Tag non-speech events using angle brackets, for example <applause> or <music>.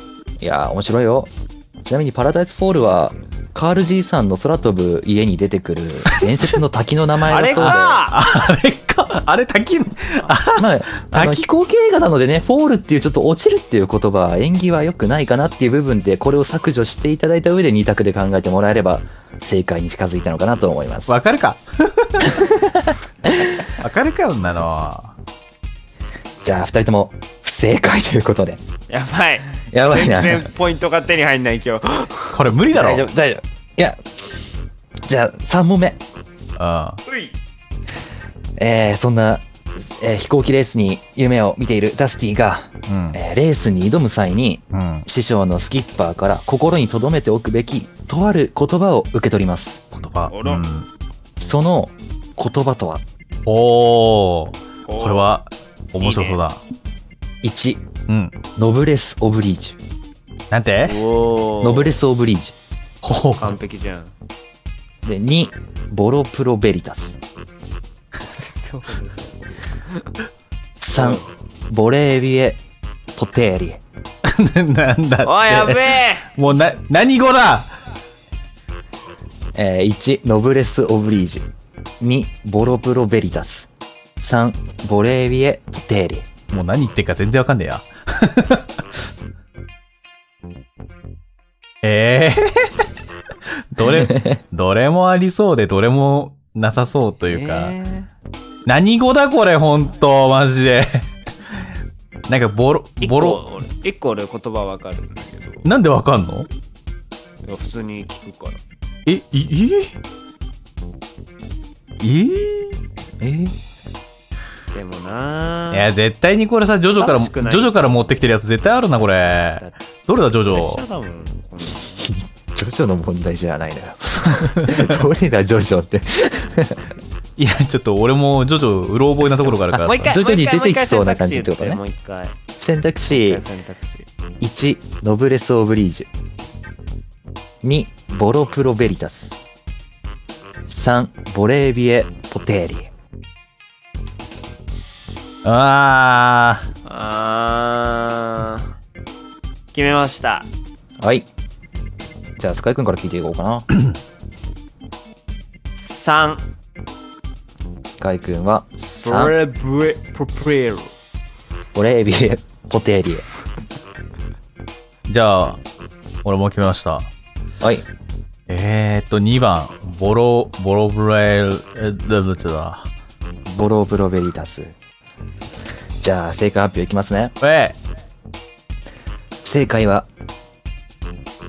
いやー、面白いよ。ちなみに、パラダイスフォールは、カール爺さんの空飛ぶ家に出てくる伝説の滝の名前だそうで、かあれか、あれ滝、まあ、あの滝飛行機映画なのでね、フォールっていうちょっと落ちるっていう言葉、演技は良くないかなっていう部分で、これを削除していただいた上で2択で考えてもらえれば、正解に近づいたのかなと思います。わかるか。 <laughs> わかるか、女の。じゃあ、2人とも不正解ということで。やばいやばいな。全然ポイントが手に入んない今日これ無理だろ。大丈夫、大丈夫。いや、じゃあ、3問目。夫。ういえーそんな、えー飛行機レースに夢を見ているダスティが、うん。えーレースに挑む際に、うん。師匠のスキッパーから心に留めておくべき、とある言葉を受け取ります。言葉。あらうんその言葉とは、おお。これは、面白そうだ。 1、うん。ノブレス・オブリージュ。なんておノブレレス・オブリージほう。完璧じゃんュ。で、2、ボロプロ・ベリタ <laughs> ス。3、ボレービエ・ポテーリエ。 <laughs> なんだって。おいやべえもうな、何語だえー1、ノブレス・オブリージュ。2、ボロプロ・ベリタス。3、ボレービエ・ポテーリエ。もう何言ってるか全然わかんねえや。 <laughs> ええ <laughs> どれ、どれもありそうで、どれもなさそうというか。何語だこれ、ほんと、マジで。 <laughs> なんか、ボロ、ボロ、一個俺一個俺言葉わかるんだけどいなんでわかんのや普通に聞くからえ、い、えええーでもないや、絶対にこれさ、ジョジョから、ジ楽しくョないジョから持ってきてるやつ絶対あるな、これ。どれだ、ジョジ一緒ョ。だもんこんなジョジョの問題じゃないのよ。 <laughs> どれだ、ジョジョ <laughs> って。いや、ちょっと俺もジョジョ、うろ覚えなところがあるからさ。もう一回徐々にもう一回出てきそうな感じってことねもう一回選択肢選択肢1、ノブレス・オブリージュ。2、ボロプロ・ベリタス。3、ボレービエ・ポテーリエ。ああー決めましたはい。じゃあ、スカイ君から聞いていこう <coughs> かな。 3スカイ君はプ3、レブエプレルボレービエ・ポテーリエ。ーじゃあ、俺も決めました。はい。えーっと、2番、ボロ、ボロブレール、え、どどっちだボロブロベリタス。じゃあ、正解発表いきますね。え正解は、